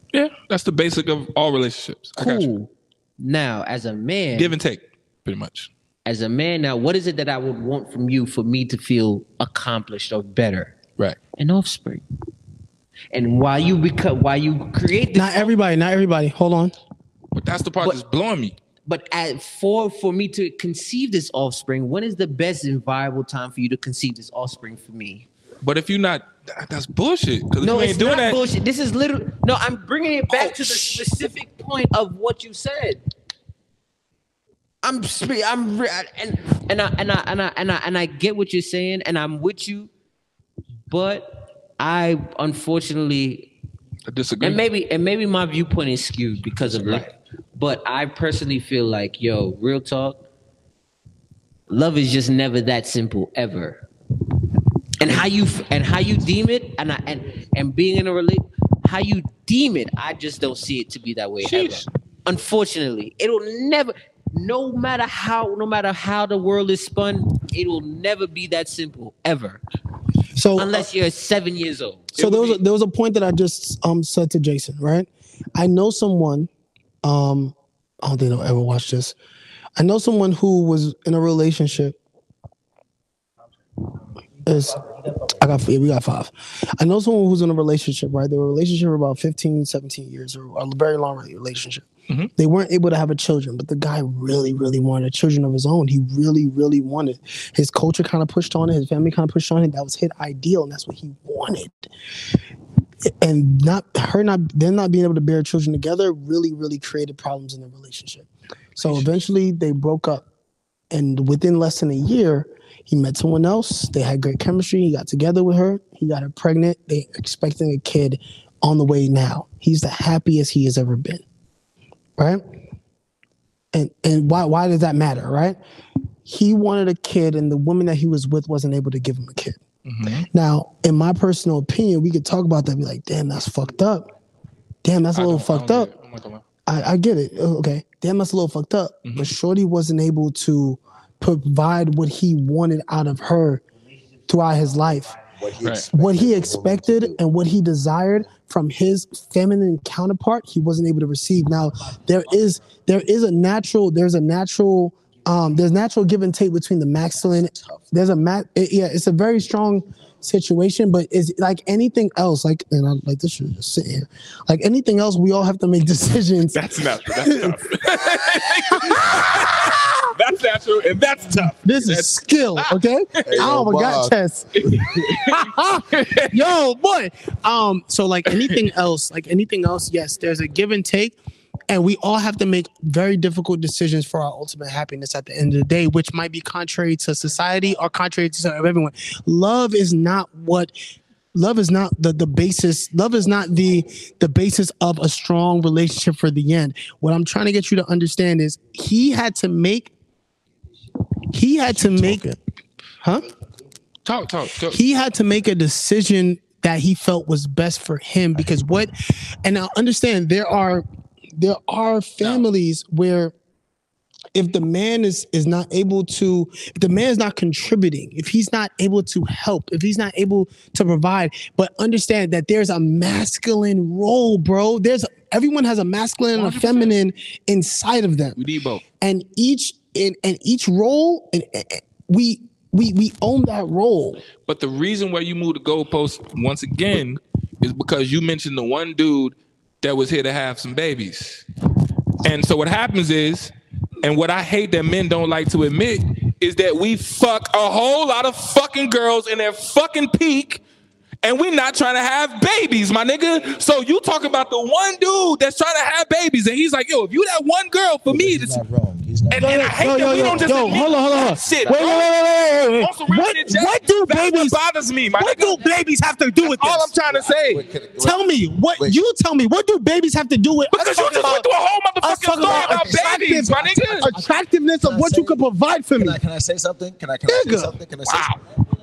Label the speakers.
Speaker 1: Yeah, that's the basic of all relationships. I got you.
Speaker 2: Cool. Now, as a man,
Speaker 1: Give and take, pretty much.
Speaker 2: as a man, now what is it that I would want from you for me to feel accomplished or better?
Speaker 1: Right.
Speaker 2: An offspring. And why you become why you create this
Speaker 3: Not everybody, not everybody. Hold on.
Speaker 1: But that's the part
Speaker 2: But-
Speaker 1: that's blowing me.
Speaker 2: But at for for me to conceive this offspring, when is the best and viable time for you to conceive this offspring for me?
Speaker 1: But if you're not, that- that's bullshit. Because
Speaker 2: No,
Speaker 1: if you
Speaker 2: it's
Speaker 1: ain't doing
Speaker 2: not
Speaker 1: that,
Speaker 2: bullshit. This is literally no. I'm bringing it
Speaker 1: Oh,
Speaker 2: back to the
Speaker 1: shh.
Speaker 2: specific point of what you said. I'm spe- I'm re- and and I and I and I and I and I get what you're saying, and I'm with you, but I unfortunately
Speaker 1: I disagree.
Speaker 2: and maybe and maybe my viewpoint is skewed because of life. But I personally feel like, yo, real talk, love is just never that simple ever. And how you f- and how you deem it, and I, and and being in a relate, how you deem it, I just don't see it to be that way
Speaker 1: Sheesh.
Speaker 2: ever. Unfortunately, it'll never. No matter how, no matter how the world is spun, it will never be that simple ever,
Speaker 3: So
Speaker 2: unless you're seven years old.
Speaker 3: so there was a, there was a point that I just um said to Jason, right? I know someone, um, I don't think they'll ever watch this. I know someone who was in a relationship. Is I got yeah, we got five. I know someone who's in a relationship, right? They were in a relationship for about 15, 17 years or a very long relationship.
Speaker 1: Mhm.
Speaker 3: They weren't able to have a children, but the guy really, really wanted children of his own. He really, really wanted. His culture kind of pushed on it, his family kind of pushed on it. That was his ideal, and that's what he wanted and not her not them not being able to bear children together really really created problems in the relationship so eventually they broke up and within less than a year he met someone else they had great chemistry he got together with her he got her pregnant they expecting a kid on the way now he's the happiest he has ever been right and and why why does that matter right he wanted a kid and the woman that he was with wasn't able to give him a kid now, in my personal opinion, we could talk about that. And be like, damn, that's fucked up. Damn, that's a little fucked up.
Speaker 1: I'm not gonna lie.
Speaker 3: I, I get it. Oh, Okay, damn, that's a little fucked up. But Shorty wasn't able to provide what he wanted out of her throughout his life.
Speaker 4: What he
Speaker 1: Right.
Speaker 3: What he
Speaker 4: expected a woman to
Speaker 3: expected
Speaker 4: do.
Speaker 3: and what he desired from his feminine counterpart, he wasn't able to receive. Now, there is there is a natural there's a natural um there's natural give and take between the masculine there's a ma- it- yeah it's a very strong situation but it's like anything else like and i like this should just sit here like anything else we all have to make decisions
Speaker 1: That's natural. That's tough. that's natural, and that's tough.
Speaker 3: This is skill, okay? I
Speaker 4: yo,
Speaker 3: almost got
Speaker 4: Bob.
Speaker 3: chess. yo, boy. Um, so like anything else, like anything else, yes, there's a give and take, and we all have to make very difficult decisions for our ultimate happiness at the end of the day, which might be contrary to society or contrary to everyone. Love is not what love is not the, the basis love is not the the basis of a strong relationship for the end what i'm trying to get you to understand is he had to make he had to make huh
Speaker 1: Talk, talk, talk.
Speaker 3: he had to make a decision that he felt was best for him because what and now understand there are there are families where if the man is is not able to if the man is not contributing if he's not able to help if he's not able to provide but understand that there's a masculine role bro there's everyone has a masculine and a feminine inside of them
Speaker 1: we need both.
Speaker 3: and each in and each role and, and- and we we we own that role
Speaker 1: But the reason why you moved the goalpost once again is because you mentioned the one dude that was here to have some babies. And so what happens is, and what I hate that men don't like to admit, is that we fuck a whole lot of fucking girls in their fucking peak. And we're not trying to have babies, my nigga. So you talking about the one dude that's trying to have babies, and he's like, "Yo, if you that one girl for me,
Speaker 4: He's
Speaker 1: this,
Speaker 4: not wrong. He's not
Speaker 1: and,
Speaker 4: wrong.
Speaker 1: and I hate
Speaker 3: yo,
Speaker 1: that
Speaker 3: yo,
Speaker 1: we
Speaker 3: yo,
Speaker 1: don't just
Speaker 3: yo,
Speaker 1: admit
Speaker 3: hold on, hold on, hold on.
Speaker 1: that shit.
Speaker 3: Wait, wait, wait, wait, wait, wait.
Speaker 1: On some real
Speaker 3: What-
Speaker 1: shit, Jack.
Speaker 3: what do
Speaker 1: That's
Speaker 3: babies-
Speaker 1: What bothers me, my
Speaker 3: What
Speaker 1: nigga.
Speaker 3: do babies have to do with this?
Speaker 1: All I'm trying to say.
Speaker 4: Wait, could-
Speaker 3: tell me what
Speaker 4: Wait.
Speaker 3: you tell me. What do babies have to do with us
Speaker 1: Because you
Speaker 3: talking
Speaker 1: just went
Speaker 3: about,
Speaker 1: through a whole motherfucking
Speaker 3: us
Speaker 1: story
Speaker 3: talking about
Speaker 1: about babies, my
Speaker 3: attractive-
Speaker 1: nigga.
Speaker 3: attractiveness of
Speaker 4: I
Speaker 3: what
Speaker 4: say-
Speaker 3: you could provide for me,
Speaker 4: Can I, can I say something? Can I, can I say
Speaker 3: Nigga.
Speaker 4: something? Can I say something?